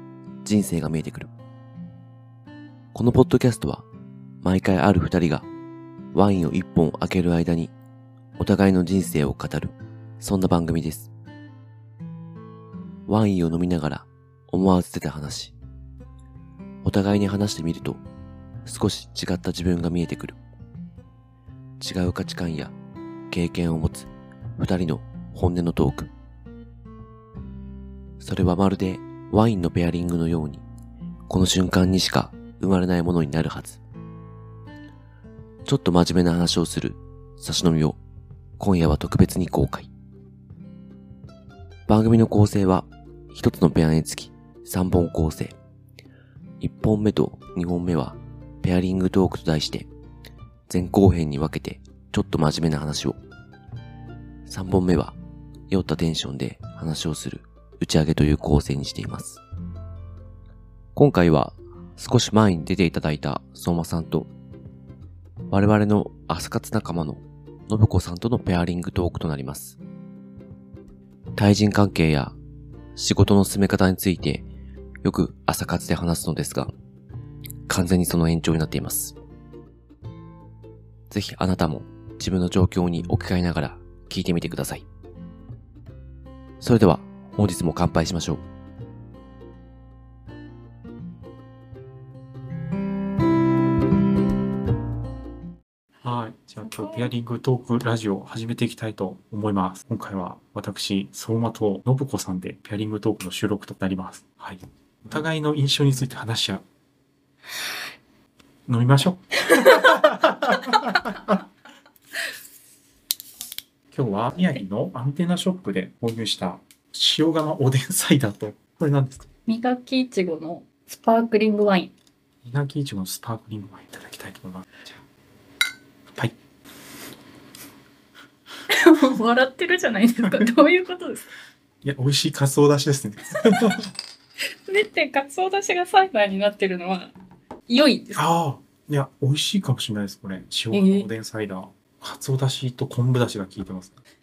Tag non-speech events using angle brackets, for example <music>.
人生が見えてくる。このポッドキャストは毎回ある二人がワインを一本開ける間にお互いの人生を語る、そんな番組です。ワインを飲みながら思わず出た話。お互いに話してみると少し違った自分が見えてくる。違う価値観や経験を持つ二人の本音のトーク。それはまるでワインのペアリングのように、この瞬間にしか生まれないものになるはず。ちょっと真面目な話をする差し飲みを今夜は特別に公開。番組の構成は一つのペアにつき3本構成。1本目と2本目はペアリングトークと題して前後編に分けてちょっと真面目な話を。3本目は酔ったテンションで話をする打ち上げという構成にしています。今回は少し前に出ていただいた相馬さんと我々の朝活仲間の信子さんとのペアリングトークとなります。対人関係や仕事の進め方についてよく朝活で話すのですが、完全にその延長になっています。ぜひあなたも自分の状況に置き換えながら聞いてみてください。それでは本日も乾杯しましょう。はい。じゃあ今日ペアリングトークラジオを始めていきたいと思います。今回は私、相馬と信子さんでペアリングトークの収録となります。はい。お互いの印象について話し合う。飲みまし <laughs> ょう。今日は宮城のアンテナショップで購入した塩釜おでんサイダーと、これ何ですか磨きいちごのスパークリングワイン。稲城いちごのスパークリングワインいただきたいと思います。じゃあ乾杯。 <laughs> 笑ってるじゃな <laughs> いですか。どういうことですか。いや、美味しいカツオだしですね。それってカツオ出汁がサイダーになってるのは良いです。 <laughs> ああ、いや、美味しいかもしれないです、これ。塩のおでんサイダー。かつおだしと昆布だしが効いてます、